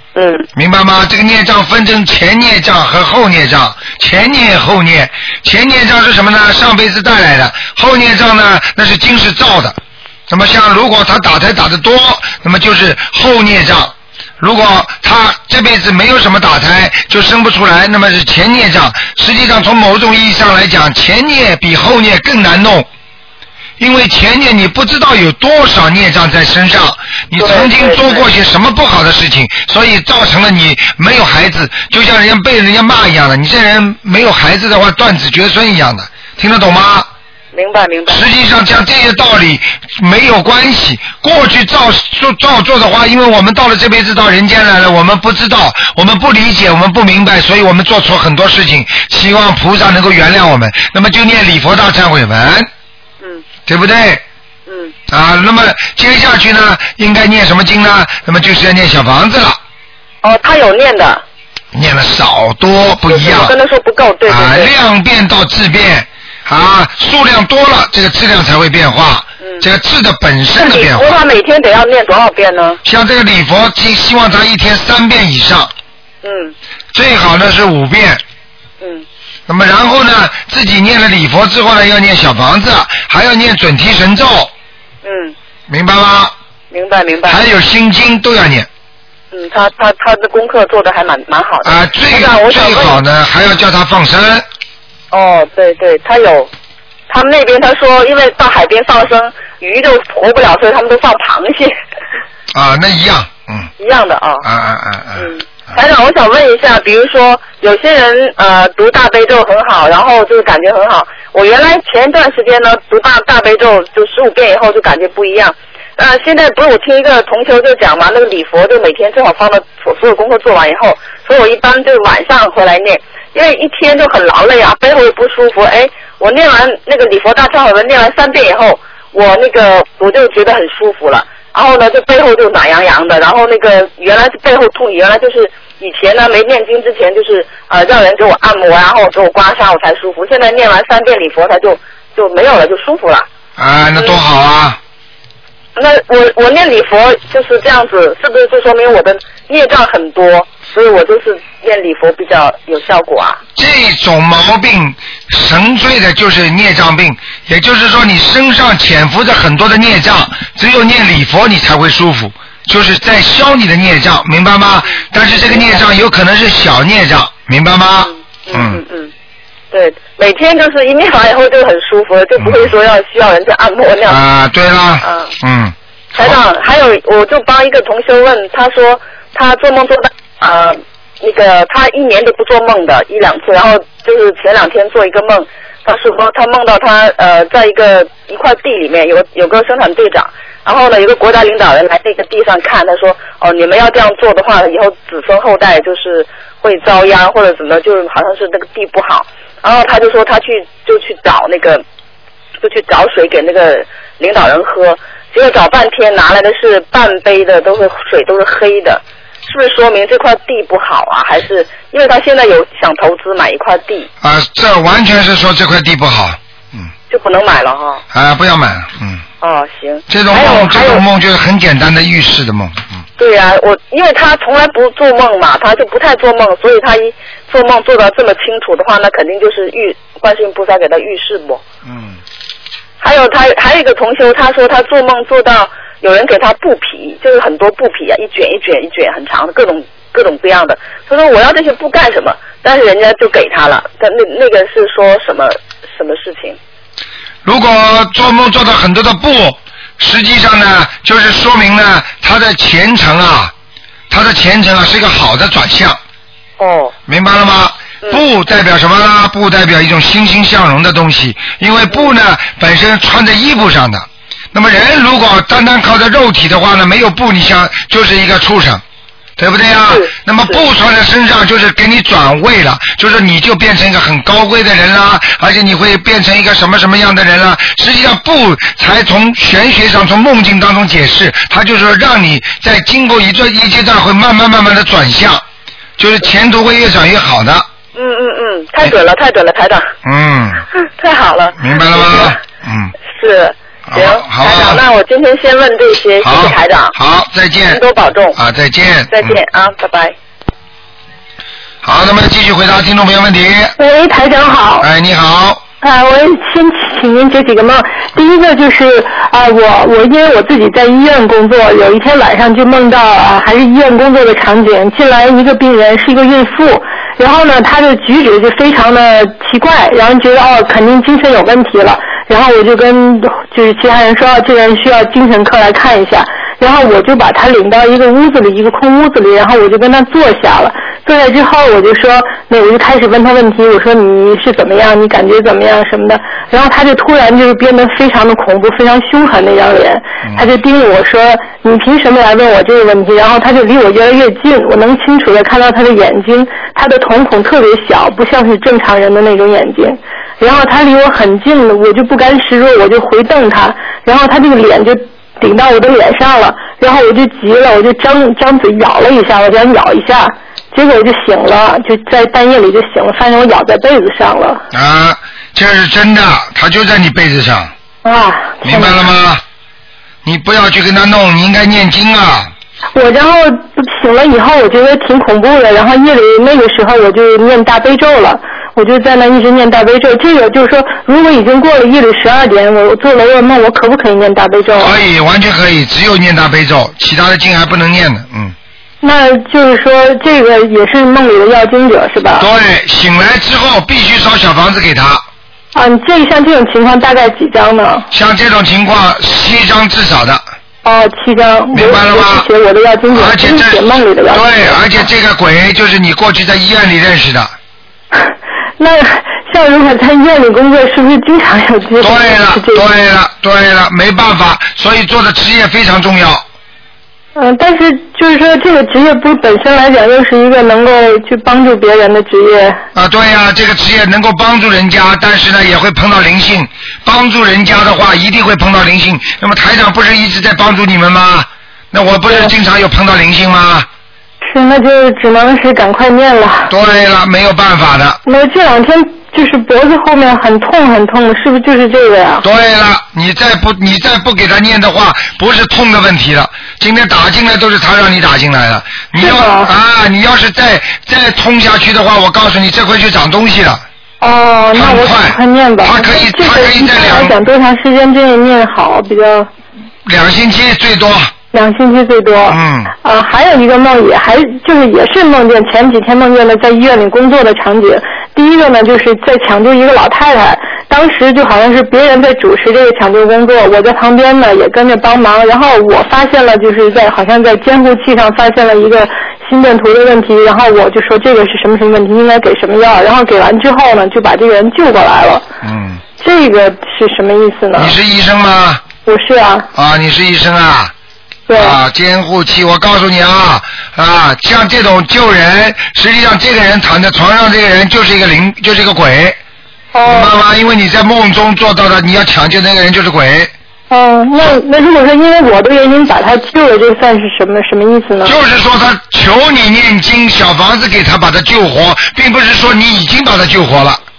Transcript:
嗯。明白吗？这个孽障分成前孽障和后孽障，前孽后孽。前孽障是什么呢？上辈子带来的。后孽障呢，那是今世造的。那么像如果他打胎打得多，那么就是后孽障。如果他这辈子没有什么打胎，就生不出来，那么是前孽障。实际上，从某种意义上来讲，前孽比后孽更难弄。因为前年你不知道有多少孽障在身上，你曾经做过些什么不好的事情，所以造成了你没有孩子，就像人家被人家骂一样的。你这人没有孩子的话，断子绝孙一样的，听得懂吗？明白明白。实际上像这些道理没有关系，过去照做照做的话，因为我们到了这辈子到人间来了，我们不知道，我们不理解，我们不明白，所以我们做错很多事情，希望菩萨能够原谅我们。那么就念礼佛大忏悔文。对不对？嗯。啊，那么接下去呢，应该念什么经呢？那么就是要念小房子了，哦，她有念的，念了少多不一样我跟她说不够，对啊，对对。量变到质变啊，数量多了，这个质量才会变化，这个质的本身的嗯礼变佛她化。每天得要念多少遍呢？像这个礼佛，希希望他一天三遍以上，嗯最好呢是五遍。嗯。那么然后呢，自己念了礼佛之后呢，要念小房子，还要念准提神咒，嗯，明白吗？明白明白。还有心经都要念。嗯，她她她的功课做的还蛮蛮好的。啊，最台长我想最问好呢，还要叫他放生。哦，对对，他有，他们那边他说，因为到海边放生，鱼都活不了，所以他们都放螃蟹，啊，那一样，嗯，一样的啊。啊啊啊啊，嗯台长，我想问一下，比如说有些人呃读大悲咒很好，然后就是感觉很好。我原来前一段时间呢读大大悲咒就十五遍以后就感觉不一样。呃，现在不是我听一个同学就讲嘛，那个礼佛就每天最好放到所所有功课做完以后，所以我一般就晚上回来念，因为一天就很劳累啊，背后也不舒服。哎，我念完那个礼佛大忏悔文念完三遍以后，我那个我就觉得很舒服了。然后呢，就背后就暖洋洋的，然后那个原来是背后痛，原来就是以前呢没念经之前就是呃让人给我按摩，然啊后给我刮痧我才舒服，现在念完三遍礼佛它就就没有了，就舒服了。啊，那多嗯好啊！那我我念礼佛就是这样子，是不是就说明我的业障很多，所以我就是念礼佛比较有效果啊？这种毛病，神罪的就是孽障病，也就是说你身上潜伏着很多的孽障，只有念礼佛你才会舒服，就是在消你的孽障，明白吗？但是这个孽障有可能是小孽障，明白吗？嗯，嗯，对，每天就是一念完以后就很舒服了，就不会说要需要人家按摩那样。啊，对啦，嗯、嗯，台长，还有我就帮一个同学问，他说他做梦做到呃那个他一年都不做梦的一两次，然后就是前两天做一个梦，他说他梦到他呃在一个一块地里面有个有个生产队长，然后呢有个国家领导人来那个地上看，他说哦你们要这样做的话，以后子孙后代就是会遭殃或者怎么，就是好像是那个地不好，然后他就说他去就去找那个就去找水给那个领导人喝，结果找半天拿来的是半杯的，都是水都是黑的，是不是说明这块地不好啊？还是因为他现在有想投资买一块地，啊，这完全是说这块地不好，就不能买了哈？啊，不要买了，嗯，哦，行。这种还有梦，还这有种梦就是很简单的预示的梦，嗯。对呀、我因为他从来不做梦嘛，他就不太做梦，所以他一做梦做到这么清楚的话，那肯定就是预观世音菩萨给他预示不？嗯。还有他还有一个同修，他说他做梦做到有人给他布匹，就是很多布匹啊，一卷一卷一卷很长的各种各种各样的。他说我要这些布干什么？但是人家就给他了。但那那个是说什么什么事情？如果做梦做到很多的不，实际上呢，就是说明呢，他的前程啊，他的前程啊是一个好的转向。哦。明白了吗？不代表什么啦？不代表一种欣欣向荣的东西，因为布呢本身穿在衣服上的。那么人如果单单靠着肉体的话呢，没有布，你想就是一个畜生，对不对啊？那么布穿在身上就是给你转位了，就是你就变成一个很高贵的人啦，而且你会变成一个什么什么样的人啦。实际上布才从玄学上从梦境当中解释，它就是说让你在经过一段一阶段会慢慢慢慢的转向，就是前途会越转越好的。嗯嗯嗯，太准了，太准了，台长， 嗯，太好了，明白了吗？嗯，是，行，台长，那我今天先问这些，谢谢台长，啊好，再见您多保重啊，再见，再见嗯啊，拜拜。好，那么继续回答听众朋友问题。喂，台长好。哎，你好。啊，我先请您解几个梦。第一个就是啊、我我因为我自己在医院工作，有一天晚上就梦到啊，还是医院工作的场景，进来一个病人是一个孕妇，然后呢，她的举止就非常的奇怪，然后觉得哦，肯定精神有问题了。然后我就跟就是其他人说，啊这个人需要精神科来看一下。然后我就把他领到一个屋子里，一个空屋子里，然后我就跟他坐下了。坐下之后，我就说，那我就开始问他问题，我说你是怎么样，你感觉怎么样什么的。然后他就突然就是变得非常的恐怖，非常凶狠的一张脸，他就盯着我说，你凭什么来问我这个问题？然后他就离我越来越近，我能清楚的看到他的眼睛，他的瞳孔特别小，不像是正常人的那种眼睛。然后他离我很近了，我就不甘示弱，我就回瞪他，然后他这个脸就顶到我的脸上了，然后我就急了，我就张张嘴咬了一下，我想咬一下，结果我就醒了，就在半夜里就醒了，发现我咬在被子上了。啊，这是真的，他就在你被子上，啊，明白了吗？你不要去跟他弄，你应该念经啊。我然后醒了以后，我觉得挺恐怖的。然后夜里那个时候我就念大悲咒了，我就在那一直念大悲咒。这个就是说，如果已经过了夜里十二点，我做了噩梦，我可不可以念大悲咒？啊可以，完全可以，只有念大悲咒，其他的经还不能念呢。嗯，那就是说，这个也是梦里的要经者是吧？对，醒来之后必须烧小房子给他。啊，你这像这种情况大概几张呢？像这种情况，七张至少的。哦，七张。明白了吗？写我的要经者，而且不是这写梦里的要经者。对，而且这个鬼就是你过去在医院里认识的。那像如果在医院里工作，是不是经常有这种？对了，对了，对了，没办法，所以做的职业非常重要。嗯，但是就是说，这个职业不本身来讲，又是一个能够去帮助别人的职业。啊，对呀、这个职业能够帮助人家，但是呢也会碰到灵性。帮助人家的话，一定会碰到灵性。那么台长不是一直在帮助你们吗？那我不是经常有碰到灵性吗？是，那就只能是赶快念了。对了，没有办法的。那这两天就是脖子后面很痛很痛，是不是就是这个呀？对了，你再不你再不给他念的话，不是痛的问题了。今天打进来都是他让你打进来的，你要啊，你要是再再痛下去的话，我告诉你，这回去长东西了。哦，那我赶快念吧。他可以，这个一般来讲多长时间之内念好比较？两星期最多。两星期最多。嗯。啊，还有一个梦也还就是也是梦见前几天梦见的在医院里工作的场景。第一个呢，就是在抢救一个老太太，当时就好像是别人在主持这个抢救工作，我在旁边呢也跟着帮忙。然后我发现了，就是在好像在监护器上发现了一个心电图的问题，然后我就说这个是什么什么问题，应该给什么药。然后给完之后呢，就把这个人救过来了。嗯。这个是什么意思呢？你是医生吗？我是啊。啊，你是医生啊？对。啊，监护器，我告诉你啊啊，像这种救人，实际上这个人躺在床上，这个人就是一个灵，就是一个鬼。哦。妈妈，因为你在梦中做到的，你要抢救那个人就是鬼。哦，那那如果说因为我的原因把他救了，这算是什么什么意思呢？就是说他求你念经，小房子给他把他救活，并不是说你已经把他救活了。